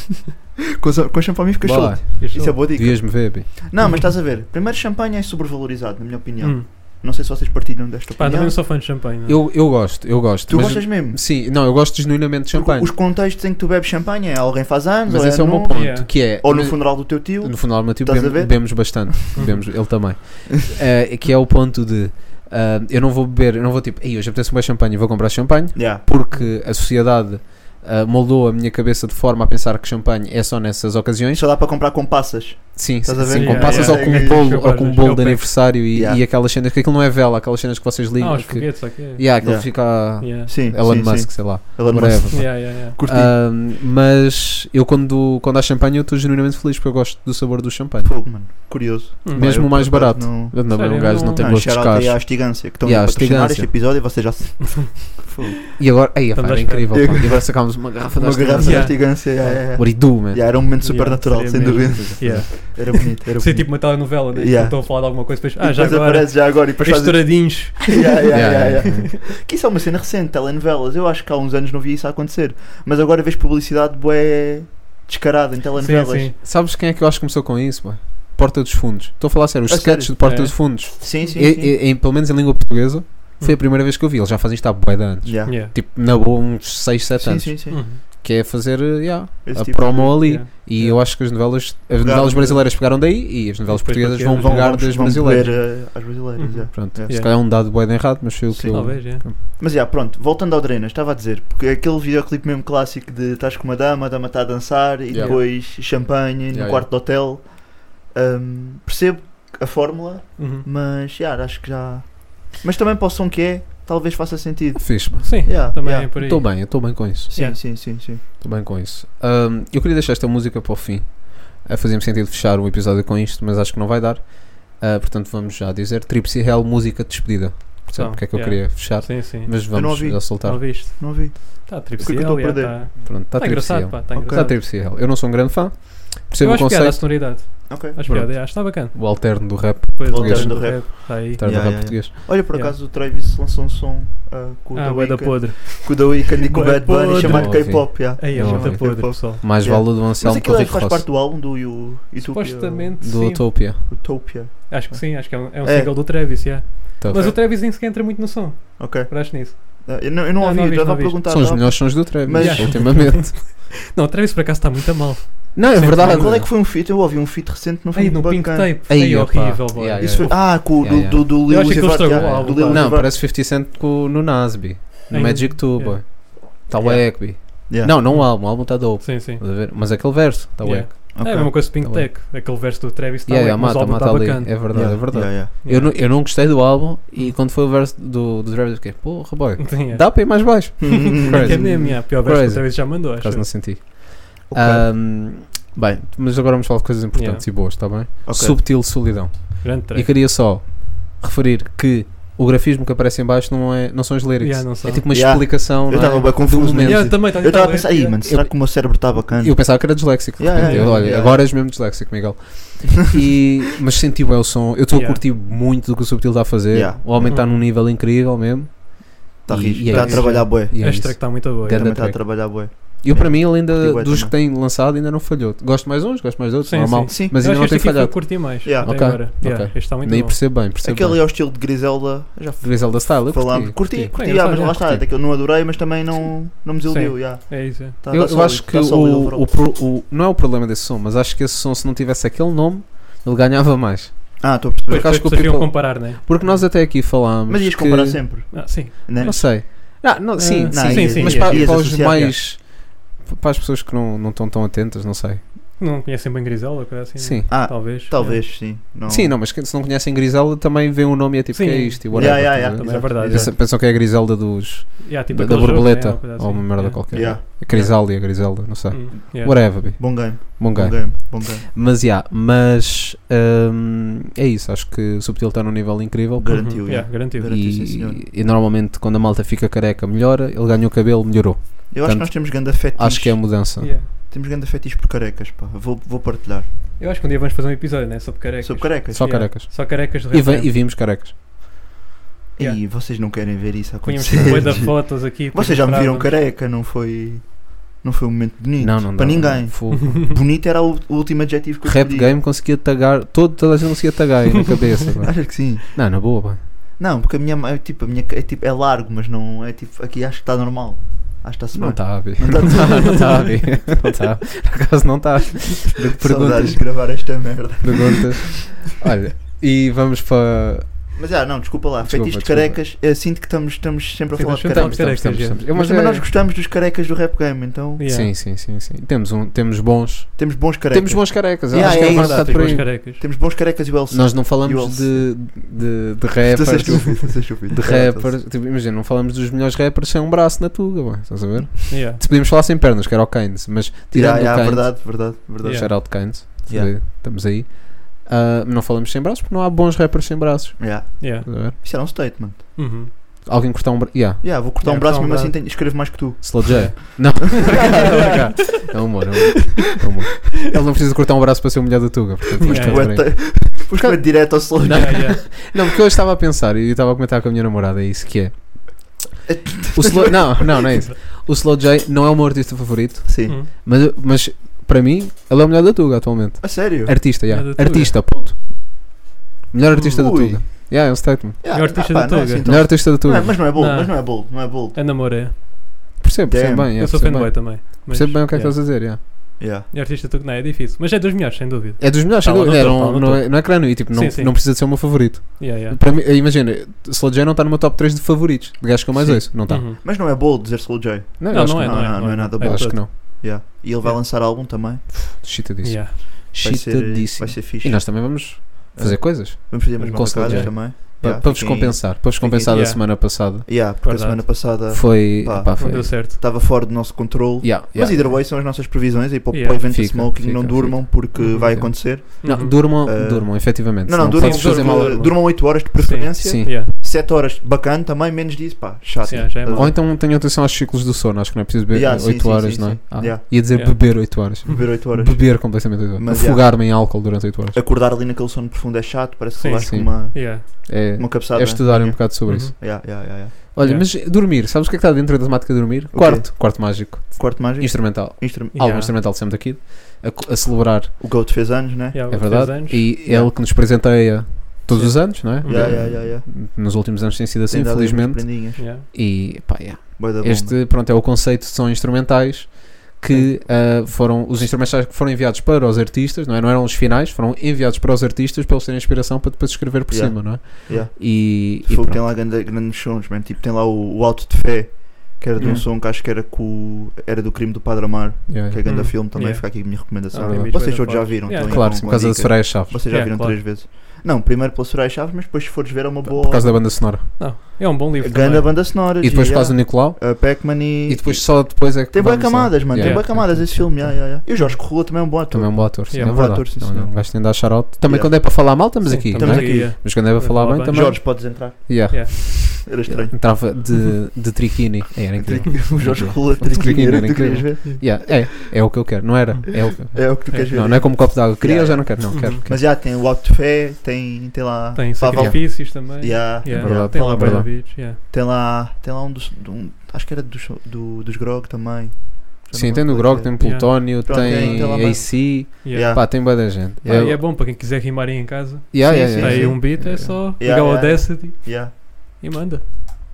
Com, sa- com champanhe ficas Boy, solto. Isso é boa dica. Devias-me ver, bi. Não, mas estás a ver, primeiro champanhe é sobrevalorizado, na minha opinião. Hum. Não sei se vocês partilham desta Pá, também opinião. não sou fã de champanhe. não. Eu, eu gosto, eu gosto. tu mas- gostas mesmo? Sim, não, eu gosto genuinamente de Porque champanhe. Os contextos em que tu bebes champanhe é alguém faz anos, Mas ou esse é o meu novo, ponto, Yeah. que é... ou no mas- funeral do teu tio. No funeral do meu tio Estás a bebemos, ver? bebemos bastante. Bebemos, ele também. Eh, que é o ponto de... ah, eu não vou beber, eu não vou tipo... Ei, hoje apetece um bom champanhe, vou comprar champanhe. Yeah. Porque a sociedade ah, moldou a minha cabeça de forma a pensar que champanhe é só nessas ocasiões. Só dá para comprar com passas. Sim, Estás a ver? sim, com Yeah, passas yeah, ou com yeah, um yeah. bolo, Desculpa, ou com um bolo de desculpa. aniversário e, Yeah. e aquelas cenas que aquilo não é vela, aquelas cenas que vocês ligam. Ah, os que, foguetes, ok. yeah, aquele Yeah. fica a Yeah. Sim, Elon sim, Musk, Sim. sei lá. Elon whatever. Ah, Musk. Yeah, yeah, yeah. Curti. Ahm, mas eu quando, quando há champanhe eu estou genuinamente feliz porque eu gosto do sabor do champanhe. Fogo, mano. Curioso. Hum. Mesmo eu, mais por acaso, barato. Não... Eu também Sério, um gajo eu não não- tem Não, gostos shout out aí à caros. Estigância, que estão Yeah, a patrocinar Estigância. este episódio e vocês já se... Fogo. E agora, aí, pá, Estamos à era é incrível. espera. pá. E agora sacámos uma garrafa da Uma garrafa Estigância. da Yeah. Estigância, yeah, yeah, yeah. What do you do, man? Yeah, era um momento super Yeah, natural, seria sem mesmo. dúvida. Yeah. Era bonito, era Isso é bonito. tipo uma telenovela, né? Yeah. Estão a falar de alguma coisa, depois. E Ah, já depois agora. aparece já agora e depois faz. Estouradinhos. Yeah, yeah, Yeah, yeah, yeah. yeah. Que isso é uma cena recente, telenovelas. Eu acho que há uns anos não via isso acontecer. Mas agora vês publicidade bué descarada em Sim, telenovelas. sim. Sabes quem é que eu acho que começou com isso, boy? Porta dos Fundos. Estou a falar sério, os A sketches sério? de Porta É. dos Fundos. sim, sim. E- sim. Hum. e- em- pelo menos em língua portuguesa, foi a primeira vez que eu vi. Eles já fazem isto há bué de anos. Yeah. Hum. Yeah. Tipo, na boa, uns 6, 7 Sim, anos. sim, sim. Uhum. Que é fazer, eh, yeah, Esse a tipo promo ali. Yeah. E eu acho que as novelas, as novelas Pegaram- brasileiras pegaram daí e as Depois novelas portuguesas portuguesas vão de- vão- pegar vamos- das vamos brasileiras. ver, eh, às brasileiras, Uhum. yeah. Pronto, Yeah. se calhar é um dado bem de errado, mas foi o Sim. que eu. Talvez, yeah. Mas já, pronto, voltando ao Drenas, estava a dizer, porque é aquele videoclipe mesmo clássico de estás com uma dama, a dama está a dançar e Yeah. depois champanhe no Yeah, quarto de hotel. Ahm, percebo a fórmula, Uhum. mas já, acho que já. Mas também para o som que é, talvez faça sentido. Fiz, Sim, Yeah, também yeah. é por aí. Estou bem, eu estou bem com isso. Sim, Yeah. sim, sim, sim. Estou bem com isso. Ahm, eu queria deixar esta música para o fim. Ah, Fazia-me sentido fechar o episódio com isto, mas acho que não vai dar. Ah, portanto, vamos já dizer: Tripsy Hell, música de despedida. Percebe Não, porque é que eu Então, yeah. queria fechar? Sim, sim. Mas vamos ouvi. a soltar. Não viste? Não vi. Está O que é que eu tripsiel, estou a perder? está Pronto, está tá engraçado, trivial. pá, está Está engraçado. trivial. Eu não sou um grande fã. Eu Percebo o acho piada a conceito. sonoridade. Ok. Acho Pronto. piada, é, acho que está bacana. O alterno do rap. Depois Voltando voltamos do no rap. Está aí. Alterno Yeah, do rap yeah, português. Olha, por Yeah. acaso o Travis lançou um som ah, com o Ah, The bué da Weeknd- podre. com o The Weeknd e com o Bué Bad Bunny podre. chamado Não ouvi. K-pop. yeah. Aí é Não, muita é podre, pop. pessoal. Mais Yeah. vale o do Mas Anselmo que aquilo o é que Rick faz parte Ross. do álbum do U- Utopia. Supostamente Do sim. Utopia. Utopia. Acho que sim, acho que é um, é um É. single do Travis, yeah. Tá. Mas o Travis nem sequer entra muito no som, Ok. paraste nisso. Ah, Eu não, eu não Ah, não ouvi, ouviste, estava não a ouviste. perguntar. São os tava- melhores sons do Travis Mas- ultimamente. Não, o Travis por acaso está muito a mal. Não, é Sim, verdade. Qual é que foi um feat? Eu ouvi um feat recente, não foi Aí no muito Pink bacana. Tape, Aí, aí é opa. horrível, boy. Yeah, Isso foi- ah, com o Yeah, yeah. do, do, do Eu Lil acho que Uzi ele Vert. estragou yeah, o álbum, É, do Lil pá. Uzi Não, Vert. parece 50 Cent com- no Nasby. No Aí, Magic 2, yeah. boy. Está Yeah. wack, bi. Yeah. Não, não o álbum. O álbum está dope. Sim, sim. Estás a ver? Mas aquele verso está Yeah. wack. Ok. É a mesma coisa do Pink Tá bem. Tech, aquele verso do Travis está Yeah, yeah, yeah, mas o mata, álbum mata está ali. bacana. É verdade, Yeah, é verdade. yeah, yeah. Eu não, eu não gostei do álbum e quando foi o verso do, do Travis, eu fiquei, porra, boy, Sim, é. dá para ir mais baixo. Hum, Crazy. Que é mesmo, yeah, pior verso que o Crazy. Travis já mandou, Por acho. acaso não senti. Ok, Ah, Ahm, bem, mas agora vamos falar de coisas importantes e boas, está bem? ok. Subtil solidão. Grande E track. queria só referir que o grafismo que aparece em baixo não, é, não são os lyrics. Yeah, não são. É tipo uma Yeah. explicação. Eu não é? estava bem confuso momento. mesmo. Yeah, também, tá- Eu estava a tá- pensar, aí, yeah. mano, será que o meu cérebro está bacana? Eu pensava que era disléxico. de Yeah, repente. yeah, Eu, olha, yeah, agora és mesmo disléxico, Miguel. E- mas senti bem o som. Eu estou Yeah. a curtir muito do que o Subtil está a fazer. Yeah. O homem está Uhum. num nível incrível mesmo. Está E- rijo. e é Está Tá a isso. trabalhar bué. E é Esta isso. track está muito boa. Dead- Também está a track. trabalhar bué. Eu, para mim, ele ainda Curti bué dos também. que têm lançado, ainda não falhou. Gosto mais de uns, gosto mais de outros, Sim, normal. sim. Sim. Mas Eu ainda não acho que este tem aqui foi o que falhado. curti mais. Yeah. até Ok, agora. Yeah, ok. Este está muito Nem bom. percebo bem, percebo Aquele bem. é o estilo de Griselda. eu Já Griselda Style, eu falámos. Curti, curti. curti. curti. Bem, yeah, eu Mas já lá está, curti. é que eu não adorei, mas também não não me desiludiu. yeah. É isso, é. Tá- tá Eu, eu sólido, acho que tá sólido o, overall. o pro- o- não é o problema desse som, mas acho que esse som, se não tivesse aquele nome, ele ganhava mais. Ah, estou a perceber. Depois Porque acho as que o pessoas iam people- comparar, né? Porque nós até aqui falámos. Mas ias comparar que, sempre, Ah, sim. né? Não sei. Ah, não, sim, Ah, sim, não, sim, ias- sim, mas ias- para, ias para os associar, mais. Para as pessoas que não, não estão tão atentas, não sei. Não conhecem bem Griselda, coisa assim. né? Sim. Ah, Talvez. talvez, sim. Sim, não, mas que- se não conhecem Griselda também vê o nome e é tipo, Sim. que é isto? E Yeah, whatever, yeah, estás a yeah, ver? Também é exato, verdade, exato. Pensam- Pensam que é a Griselda dos, Yeah, tipo da, da aquele jogo, borboleta né? Uma coisa assim. ou uma merda Yeah. qualquer. Yeah. A Crisálida, a Griselda, não sei. Hum, yeah. Whatever, bi. Bom game, Bom bom guy. game, bom game. Mas, yeah, mas hum, é isso. Acho que o Subtil está num nível incrível. Good. Garantiu, Uhum, yeah. yeah, garantiu. Garantiu. sim, senhor. E, e normalmente quando a malta fica careca melhora, ele ganhou cabelo, melhorou. Eu acho que Portanto, nós temos grande fetiche. Acho que é a mudança. Yeah. Temos grande fetiche por carecas, pá. Vou, vou partilhar. Eu acho que um dia vamos fazer um episódio, né? Sobre carecas. Sobre carecas. Só Yeah. carecas. Só carecas de E, vem- e repente. vimos carecas. Yeah. E vocês não querem ver isso Punhamos acontecer. tipo bué de fotos aqui. Vocês já me viram mostravam. careca, não foi. Não foi um momento bonito. Não, não Para dá, ninguém. não. Fogo. Bonito era o, o último adjetivo que eu Rap podia. Game conseguia tagar, todo, toda a gente conseguia tagar aí na cabeça. pá. Achas que sim? não, na boa, pá. Não, porque a minha mãe, tipo, a minha é, tipo, é largo, mas não é tipo, aqui acho que está normal. Acho que está-se Não bem. está a ver. Não tá- Não está a ver. Não está. Por acaso não está. Saudades Perguntas. de gravar esta merda. Perguntas. Olha, e vamos para. Mas já, não, desculpa lá, Desculpa, feitiço de desculpa. carecas, eu sinto que estamos, estamos sempre a Sim, falar nós de sempre Então, carecas. Estamos, Estamos, estamos, carecas, estamos. Eu Mas acho- também nós gostamos dos carecas do rap game, então Yeah. Sim, sim, sim, sim. Temos, um, temos bons. temos bons carecas. Temos bons carecas. Yeah, acho é que é um isso. bocado Tem por boas aí. carecas. Temos bons carecas e o LC. Nós não E o falamos Elcio. de, de, de Tu rappers. sejas estúpido, tu sejas estúpido. De É, tu- rappers. Tipo, imagina, não falamos dos melhores rappers sem um braço na tuga, ué, estás a ver? Yeah. Se podíamos falar sem pernas, que era o Keynes, mas Yeah, tirando yeah, o Keynes, verdade, verdade, verdade. Yeah. shout out Keynes, Yeah. estamos aí. Ah, não falamos sem braços porque não há bons rappers sem braços. Yeah. Yeah. estás a ver? Isso era um statement. Uhum. Alguém cortar um braço. Yeah, então, Yeah, vou cortar Yeah, um cortar braço, um mesmo assim braço. tenho, escrevo mais que tu. Slow J. Não, é humor, é humor. É humor. Ele não precisa cortar um braço para ser o melhor da tuga. Portanto, Yeah, acho que é Vou por até- aí. Vou escrever tá- direto ao slow. Yeah, yeah. Não, porque eu hoje estava a pensar e eu estava a comentar com a minha namorada isso que é. O slow, não, não, não é isso. O Slow J não é o meu artista favorito, Sim. Hum. mas, mas para mim ele é o melhor da Tuga atualmente. A sério? É Artista, yeah. Melhor da Tuga. artista, ponto. Melhor artista da Ui. Tuga. Yeah, é um statement. Yeah, Melhor artista pá, da não é Tuga. assim tão- Melhor artista da Não é, Tuga. mas não é bold, Não. mas não é bold, não é bold. Ana Moreira. Percebo, percebo Damn. bem. yeah, Eu sou percebo bem. fanboy também. mas- Percebo bem o que é que yeah. estás a dizer. yeah. Yeah. E artista tu... Não, é difícil. Mas é dos melhores, sem dúvida. É dos melhores, Tá sem lá no dúvida. topo, Não- tá lá no não, é, não é crânio. E tipo, não, Sim, sim. não precisa de ser o meu favorito. Yeah, yeah. Para mim, imagina, Slow J não está no meu top 3 de favoritos, de gajos que eu mais Sim. ouço. Não está. Uhum. Mas não é bold dizer Slow J. eu Não, acho não é, que não é. não é nada Eu bom. acho que não. Yeah. E ele vai Yeah. lançar álbum também. Chita disso. Yeah. Vai ser, vai Chitadíssimo. ser E fixe. nós também vamos fazer coisas. Vamos fazer mais Com uma Slow casa J. também. Pa- Yeah, para vos fiquem- compensar, para vos compensar da yeah. semana passada. Yeah, porque Verdade. a semana passada Foi. Pá, pá, foi- Não deu certo. estava fora do nosso controle. yeah, Mas yeah. either way são as nossas previsões e para o Yeah. evento de Fica, smoking fica, não fica. durmam porque Uhum. vai Fica. acontecer. Não, Uhum. durmam, Eh, durmam, efetivamente. Não, não, durmam, pode-vos fazer mal. durmam, durmam 8 horas de preferência. Sim. Yeah. 7 horas bacana também, menos disso, pá, chato. Sim, já é mau. Ou então tenham atenção aos ciclos do sono, acho que não é preciso beber Yeah, sim, 8 sim, horas, sim, não é? sim. Ah, Yeah. Ia dizer Yeah. beber 8 horas. Beber 8 horas. Beber completamente 8 horas. Mas, Afogar-me em álcool durante 8 horas. Acordar ali naquele sono profundo é chato, parece que Sim, vais com sim. uma, Yeah. É, uma né? cabeçada. é estudar um Yeah. bocado sobre Uhum. isso. Yeah, yeah, yeah, yeah. Olha, Yeah. mas dormir, sabes o que é que está dentro da temática de dormir? quê? Quarto, quarto mágico, Quarto mágico. instrumental. Instrum- Yeah. Álbum instrumental de Sam da Kid, a, co- a celebrar, O Goat fez anos, né? Yeah, é houve verdade. 10 anos. E é ele que nos presenteia todos os anos, não é? Yeah, yeah, yeah, yeah. Nos últimos anos tem sido assim, Tem dado Tá ali umas felizmente. prendinhas. Yeah. E pá, yeah. Bué da bomba. Este pronto, é o conceito de sons instrumentais que ah, foram os instrumentais que foram enviados para os artistas, não é? Não eram os finais, foram enviados para os artistas para eles terem inspiração para depois escrever por Yeah. cima, não é? Yeah. E, e Fogo, pronto. tem lá grande- grandes sons, man. Tipo, tem lá o, o Alto de Fé, que era de um Hum. Yeah. som que acho que era, com, era do crime do Padre Amar, Yeah, que é yeah. grande Hum. filme também, Yeah. fica aqui a minha recomendação. Ah, tem Vocês vídeo todos já bem viram forte. também. Claro, com- sim, com por a causa da dica. Soraya Chaves, Vocês já Yeah, viram claro. três vezes. Não, primeiro pela Soraya Chaves, mas depois se fores ver é uma boa. por causa da banda sonora. Não, é um bom livro. Ganda também. banda sonora. E depois por yeah. causa do Nicolau. A Pac-Man e. E depois só depois é que. Tem boas vamos lá. camadas, mano. Yeah. Tem boas camadas esse filme. Yeah, yeah, yeah. E o Jorge Corrua também é um bom ator. Também é um bom ator, sim, Yeah, é um bom verdade. ator, sim, Não, senhor. não, Vais tentar achar alto. Também Yeah. quando é para falar mal, estamos Sim, aqui, estamos não é? aqui. yeah. Mas quando é para falar bem, também. Jorge, podes entrar. Yeah. Yeah. Era estranho. Entrava de, de triquini. É, era incrível. O Jorge Corrua, triquinho, era o que tu querias ver. Yeah, É, é o que eu quero. Não era. É o que eu quero. É o que tu queres ver. Não, não é como copo d'água. Queria Yeah, ou já não quero? Não, quero. quero. Mas já tem o Alto de Fé, tem, tem lá. Tem Pavel- sacrifícios também. Yeah, Yeah, yeah. É verdade. Tem lá Verdade. para vídeos. yeah. Tem lá, tem lá um dos. de um- acho que era dos, do- dos Grog também. Já Sim, não tem do lembro Grog, qual é tem que Yeah. Plutónio, Pronto, tem- tem tem lá mais- AC. Yeah. Yeah. Pá, tem boa da gente. Yeah. É- E é bom para quem quiser rimar aí em casa. Yeah, Sim, yeah, sim, Está yeah. aí sim. um beat, é Yeah. só Yeah, ligar o yeah. Audacity é. Yeah. e manda.